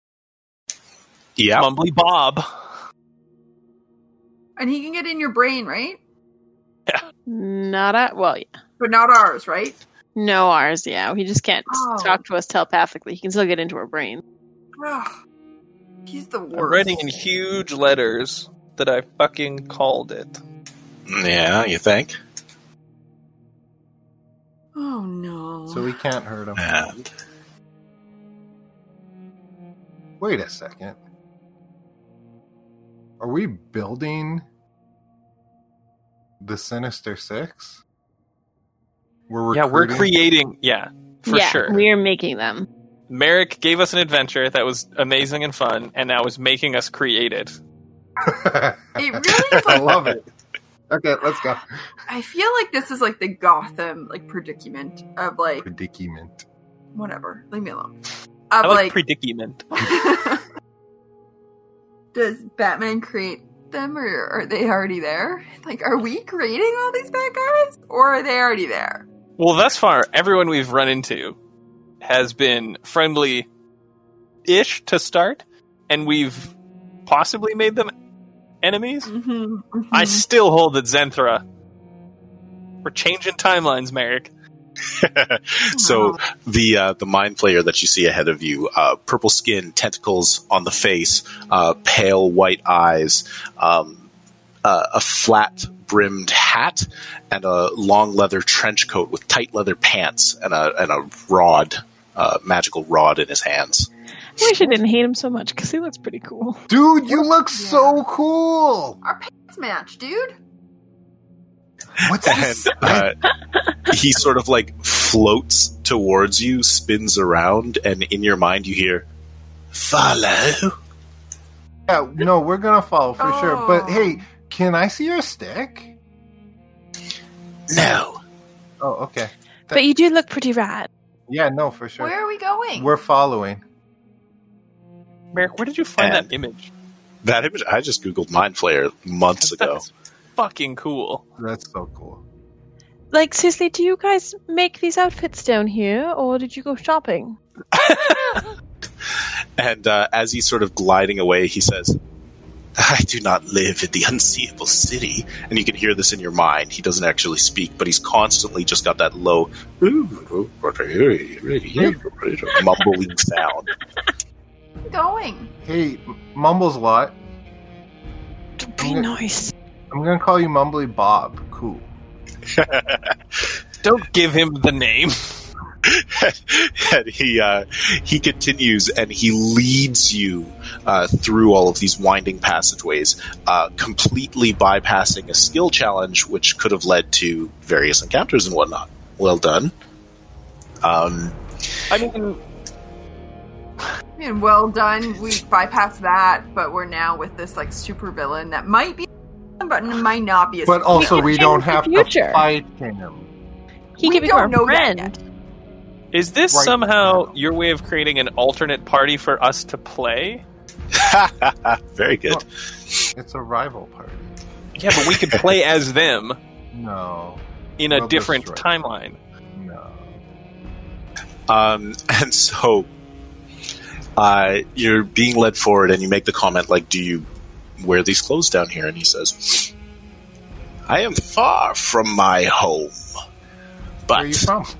yeah. Mumbly Bob. And he can get in your brain, right? Not at well, yeah. But not ours, right? no ours. Yeah, he just can't Oh. talk to us telepathically. He can still get into our brain. Ugh. He's the I'm worst. writing in huge letters that I fucking called it. Yeah, you think? Oh no. So we can't hurt him. And Wait a second. Are we building the Sinister Six? We're Yeah, we're recruiting- creating. Yeah, for yeah, sure. we are making them. Merrick gave us an adventure that was amazing and fun, and now is making us create it. it really is I like love it. Okay, let's go. I feel like this is like the Gotham like predicament of like Predicament. whatever. Leave me alone. I Of like like, predicament. Does Batman create them or are they already there? Like are we creating all these bad guys? Or are they already there? Well, thus far, everyone we've run into has been friendly ish to start, and we've possibly made them enemies. Mm-hmm. I still hold that Zenthra. We're changing timelines, Merrick. so the uh, the mind player that you see ahead of you, uh, purple skin, tentacles on the face, uh, pale white eyes, um, uh, a flat brimmed hat, and a long leather trench coat with tight leather pants and a and a rod, uh, magical rod in his hands. I wish I didn't hate him so much because he looks pretty cool. Dude, you look so cool. Our pants match, dude. What's and this? uh, he sort of like floats towards you, spins around, and in your mind you hear, "Follow." Yeah, no, we're gonna follow for sure. But Oh. hey, can I see your stick? No, Oh, okay. But you do look pretty rad. Yeah, no, for sure. Where are we going? We're following. Merrick, where did you find And- that image? that image. I just googled mind flayer months ago. That's fucking cool. That's so cool. Like seriously, do you guys make these outfits down here, or did you go shopping? And uh, as he's sort of gliding away, he says, I do not live in the unseeable city. And you can hear this in your mind. He doesn't actually speak, but he's constantly just got that low mumbling sound. going. Hey, Mumbles Lot, Don't be Okay. nice. I'm gonna call you Mumbly Bob. Cool. Don't give him the name. and he uh, he continues and he leads you uh, through all of these winding passageways, uh, completely bypassing a skill challenge, which could have led to various encounters and whatnot. Well done. Um, I mean, I mean, well done. We bypassed that, but we're now with this like super villain that might be, but might not be. A But also, we change don't the have to future. fight him. He We could be don't our know that friend. is this Right. somehow your way of creating an alternate party for us to play? very good. It's a rival party. Yeah, but we could play as them No, in a Well, that's different right. timeline. no. Um, and so uh, you're being led forward, and you make the comment like, "Do you wear these clothes down here?" And he says, "I am far from my home, Where are you but from?